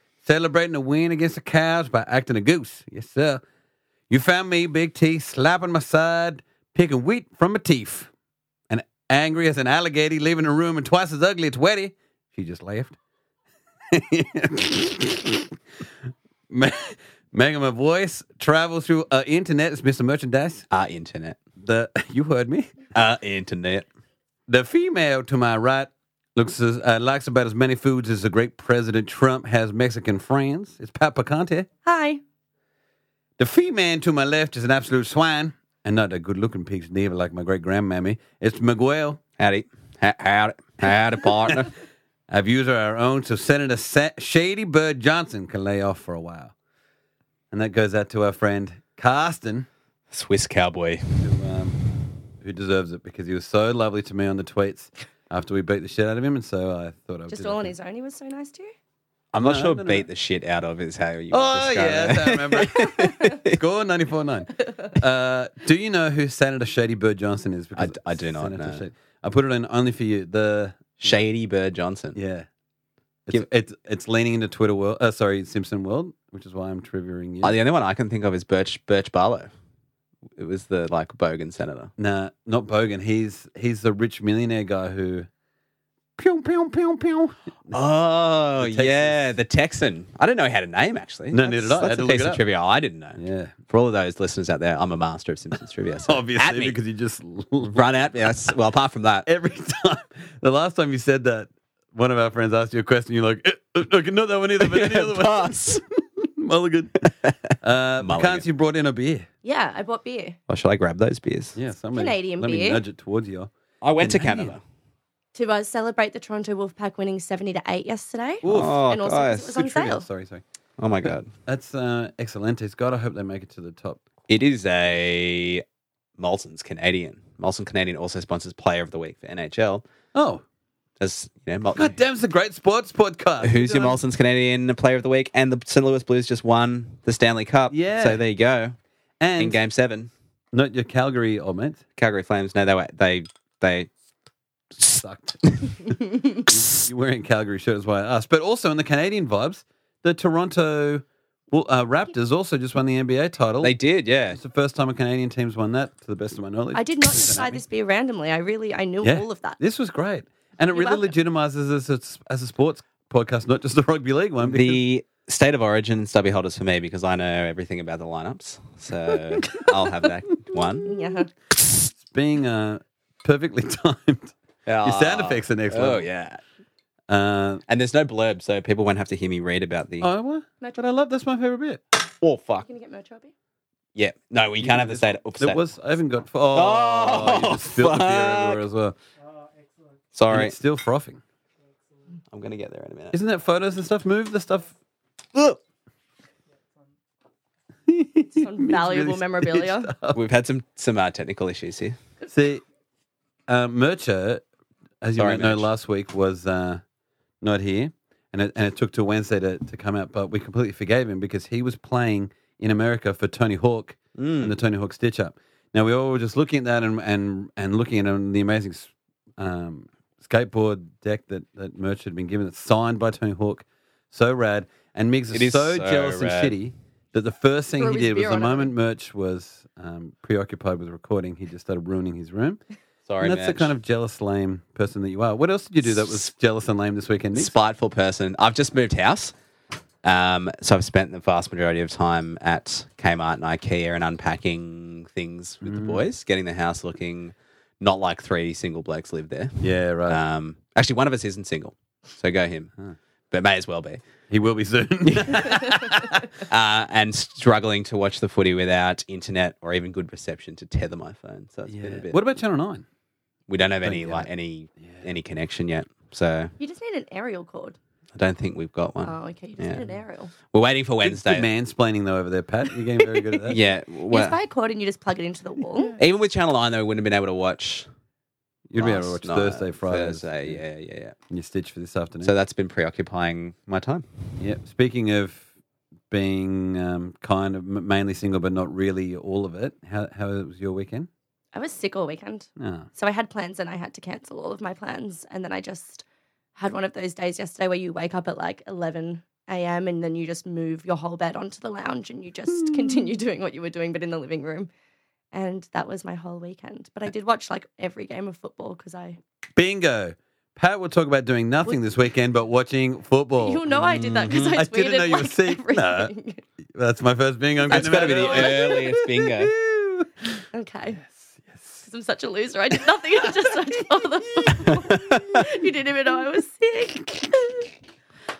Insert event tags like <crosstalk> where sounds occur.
celebrating a win against the Cows by acting a goose. Yes, sir. You found me, Big T, slapping my side, picking wheat from my teeth, and angry as an alligator leaving the room and twice as ugly as Wetty. She just laughed. Ma- Making my voice travel through uh, internet. It's Mr. Merchandise. Our Ah, internet. The <laughs> you heard me. Our internet. The female to my right looks as, uh, likes about as many foods as the great President Trump has Mexican friends. It's Pat Picante. Hi. The female to my left is an absolute swine, and not a good-looking pig's neither, like my great grandmammy. It's Miguel. Howdy. H- Howdy. Howdy, <laughs> partner. I've used her our own, so Senator Sa- Shady Bird Johnson can lay off for a while. And that goes out to our friend Carsten. Swiss cowboy. who, um, who deserves it because he was so lovely to me on the tweets after we beat the shit out of him, and so I thought I would Just do all that. on his own. He was so nice to you. I'm not No, sure no, no, beat no. the shit out of is how you Oh describe yeah, it. <laughs> I remember. <laughs> Score ninety four nine. Uh, do you know who Senator Shady Bird Johnson is? I d- I do not Senator know. I put it in only for you. The Shady Bird Johnson. yeah, it's Give- it's, it's leaning into Twitter world. Uh, sorry, Simpson world, which is why I'm triggering you. Oh, the only one I can think of is Birch Birch Barlow. It was the like Bogan senator. Nah, not Bogan. He's he's the rich millionaire guy who. Pew pew pew pew. Oh Texas. yeah, the Texan. I didn't know he had a name actually. No, neither did That's- I. I had That's to a look piece it of up. trivia I didn't know. Yeah, For all of those listeners out there, I'm a master of Simpsons trivia. So <laughs> at obviously me. because he just <laughs> <laughs> run at me. That's, well, apart from that, every time. The last time you said that, one of our friends asked you a question. You're like, eh, eh, okay, not that one either, <laughs> but <laughs> <laughs> any other one. pass. <laughs> Mulligan. Uh, Mulligan. Mulligan. you brought in a beer. Yeah, I bought beer Well, Oh, should I grab those beers? Yeah, somebody. Canadian let me beer. nudge it towards you. I went to Canadian. Canada. to uh, celebrate the Toronto Wolfpack winning 70 to 8 yesterday. Oh, and also 'cause it guys. was on Trivia. sale. Sorry, sorry. Oh my god. That's uh, Excelentes. God, I hope they make it to the top. It is a Molson's Canadian. Molson Canadian also sponsors Player of the Week for NHL. Oh, As you know, Mol- God damn, it's a great sports podcast. who's your Did I- Molson's Canadian Player of the Week? And the St. Louis Blues just won the Stanley Cup. Yeah. So there you go. And In Game Seven, not your Calgary or mate. Calgary Flames. No, they were, they they <laughs> Sucked. you, you were in Calgary shirt, that's why I asked. But also in the Canadian vibes, the Toronto well, uh, Raptors also just won the NBA title. they did. Yeah. It's the first time a Canadian team's won that, to the best of my knowledge. I did not decide this beer randomly. I really, I knew Yeah. all <laughs> of that. This was great. And it You're really welcome. legitimizes us as, as a sports podcast, not just the rugby league one. Because The state of origin stubby holders for me because I know everything about the lineups. <laughs> So I'll have that one. Yeah. it's being uh, perfectly <laughs> timed. Your sound effects are next Oh level. yeah. Uh, And there's no blurb, so people won't have to hear me read about the. oh, what? Merch- But I love that's my favorite bit. oh fuck. Can you get merch, <laughs> Robbie? Yeah. No, we can't have the state. Oops, That state- was I haven't got. Oh, you Oh, just spilled the beer fuck. everywhere as well. And Sorry. it's still frothing. I'm going to get there in a minute. Isn't that photos and stuff? Move the stuff. Ugh. Some valuable really memorabilia. Oh. We've had some some uh, technical issues here. See, uh, Mercher, as you Sorry, might know, Merch. last week was uh, not here, and it, and it took till Wednesday to, to come out. But we completely forgave him because he was playing in America for Tony Hawk and Mm. the Tony Hawk Stitch Up. Now we all were just looking at that and and, and looking at um, the amazing s- um, skateboard deck that that Merch had been given. It's signed by Tony Hawk, so rad. And Migs It is is so, so jealous rad. and shitty that the first thing Threw he his did was beer the on it. moment Merch was um, preoccupied with recording, he just started ruining his room. Sorry, And that's the Mitch. kind of jealous, lame person that you are. What else did you do that was jealous and lame this weekend? Nick? spiteful person. I've just moved house. Um, so I've spent the vast majority of time at Kmart and IKEA and unpacking things with Mm. the boys, getting the house looking not like three single blokes live there. Yeah, right. Um, actually, one of us isn't single, so go him, but may as <laughs> well be. he will be <laughs> soon. <laughs> uh, and struggling to watch the footy without internet or even good reception to tether my phone. So it's been a bit. What about Channel 9? we don't have Don't any get like it. any any connection yet, so You just need an aerial cord. I don't think we've got one. Oh, okay. You just Yeah. need an aerial. We're waiting for Good- good Wednesday. mansplaining, though, over there, Pat. You're getting very good at that. <laughs> Yeah, You well, just buy a cord and you just plug it into the <laughs> wall. even with Channel Nine though, we wouldn't have been able to watch. You'd be able to last watch night, Thursday, Friday. Thursday, yeah, yeah, yeah. And your Stitch for this afternoon. So that's been preoccupying my time. Yep. Speaking of being um, kind of m- mainly single, but not really all of it, how, how was your weekend? I was sick all weekend. Ah, No. So I had plans and I had to cancel all of my plans. And then I just had one of those days yesterday where you wake up at like 11 a.m. and then you just move your whole bed onto the lounge and you Hmm. just continue <laughs> doing what you were doing, but in the living room. And that was my whole weekend. But I did watch like every game of football because I, Bingo. Pat will talk about doing nothing this weekend but watching football. you'll know I did that because Mhm. I tweeted Oh, I didn't know you were like, sick. Nah. everything. <laughs> That's my first bingo. I'm That's getting gotta be about the it. <laughs> earliest bingo. Okay. Because I'm such a loser. I did nothing. I <laughs> just watched all the football. you didn't even know I was sick. <laughs>